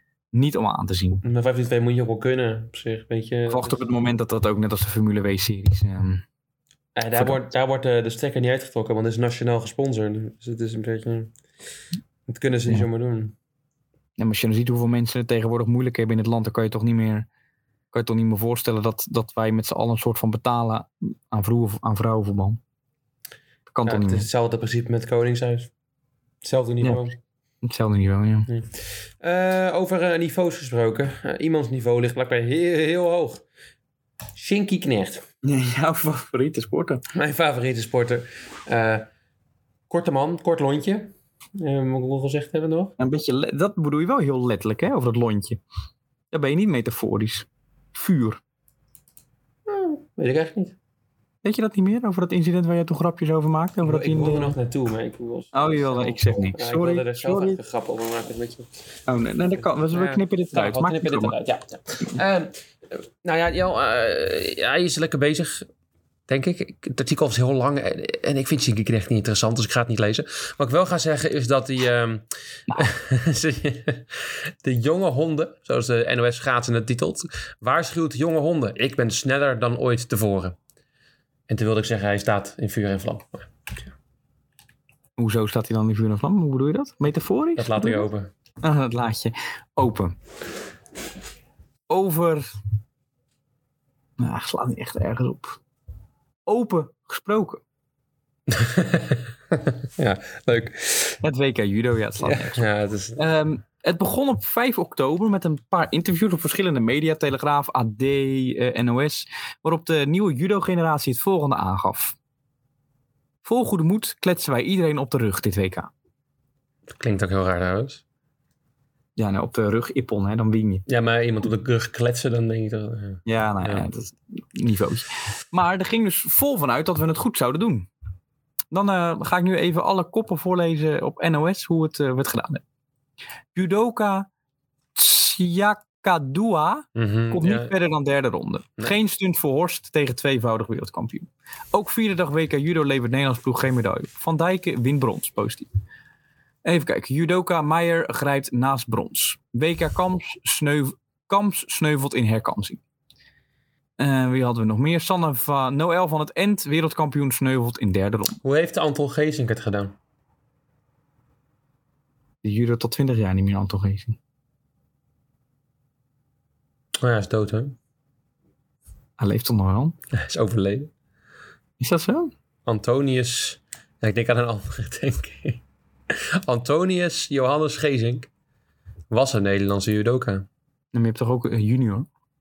niet om aan te zien. Met 15-2 moet je ook wel kunnen, op zich. Weet je. Ik wacht op het moment dat dat ook net als de Formule W-series... ehm, Eh, daar wordt, daar wordt eh, de stekker niet uitgetrokken, want het is nationaal gesponsord. Dus het is een beetje... Dat kunnen ze niet Ja. zomaar doen. ja, maar als je dan ziet hoeveel mensen het tegenwoordig moeilijk hebben in het land... dan kan je toch niet meer, kan je toch niet meer voorstellen dat, dat wij met z'n allen een soort van betalen aan, vroeg, aan vrouwenvoetbal. Dat kan Ja, het toch niet is meer. hetzelfde principe met Koningshuis. Hetzelfde niveau. Hetzelfde niveau, ja. Eh, over eh, niveaus gesproken. Eh, iemands niveau ligt blijkbaar heel, heel hoog. Shinky Knecht. Jouw favoriete sporten. Mijn favoriete sporter. Eh, korte man, kort lontje. Eh, moet ik wel gezegd hebben nog. Een beetje le- dat bedoel je wel heel letterlijk, hè, over dat lontje. Daar ben je niet metaforisch. Vuur. Weet ik eigenlijk niet. Weet je dat niet meer? Over dat incident waar jij toen grapjes over maakte? Over dat ik in wilde de... er nog naartoe, maar ik was... Oh, jawel, ik zeg niks. Ja, ik Sorry, wilde er zelf sorry. echt een grap over maken. Weet je. Oh, nee, nee, dat kan. We, we Ja. knippen dit eruit. Nou, Maak knip je dit het eruit. eruit, ja. ja. Ehm, nou ja, Jel, eh, hij is lekker bezig, denk ik. Ik- Het artikel is heel lang en, en ik vind Shinky Knecht niet interessant, dus ik ga het niet lezen. Wat ik wel ga zeggen is dat die... ehm, de jonge honden, zoals de NOS Schaatsen het titelt, waarschuwt jonge honden. Ik ben sneller dan ooit tevoren. En toen wilde ik zeggen, hij staat in vuur en vlam. Maar Hoezo staat hij dan in vuur en vlam? Hoe bedoel je dat? Metaforisch? Dat laat ik open. Ah, dat laat je open. Over. Nou, slaat niet echt ergens op. Open gesproken. ja, leuk. Het WK Judo, ja, het slaat nergens op. Ja, het is... Ehm, het begon op 5 oktober met een paar interviews op verschillende media, Telegraaf, AD, eh, NOS, waarop de nieuwe judo-generatie het volgende aangaf. Vol goede moed kletsen wij iedereen op de rug dit WK. Dat klinkt ook heel raar trouwens. Ja, nou, op de rug ippon, hè, dan win je. Ja, maar iemand op de rug kletsen, dan denk ik dat... eh. ja. Ja, nou ja, Ja. dat is niveautje. Maar er ging dus vol vanuit dat we het goed zouden doen. Dan eh, ga ik nu even alle koppen voorlezen op NOS hoe het eh, werd gedaan. Judoka Tsiakadua Mhm, komt ja. niet verder dan derde ronde. Nee. Geen stunt voor Horst tegen tweevoudig wereldkampioen. Ook vierde dag WK judo levert Nederlands ploeg geen medaille. Van Dijken wint brons, positief. Even kijken. Judoka Meijer grijpt naast brons. WK Kamps, sneu- Kamps sneuvelt in herkansing. Eh, wie hadden we nog meer? Sanne van Noël van het End, wereldkampioen sneuvelt in derde ronde. Hoe heeft Anton Geesink het gedaan? Nou De judo tot 20 jaar niet meer aan toch eens. Oh, ja, hij is dood, hè? Hij leeft toch nog wel? Hij is overleden. Is dat zo? Antonius... Ja, ik denk aan een andere, denk ik. Antonius Johannes Geesink was een Nederlandse judoka. Maar je hebt toch ook een junior?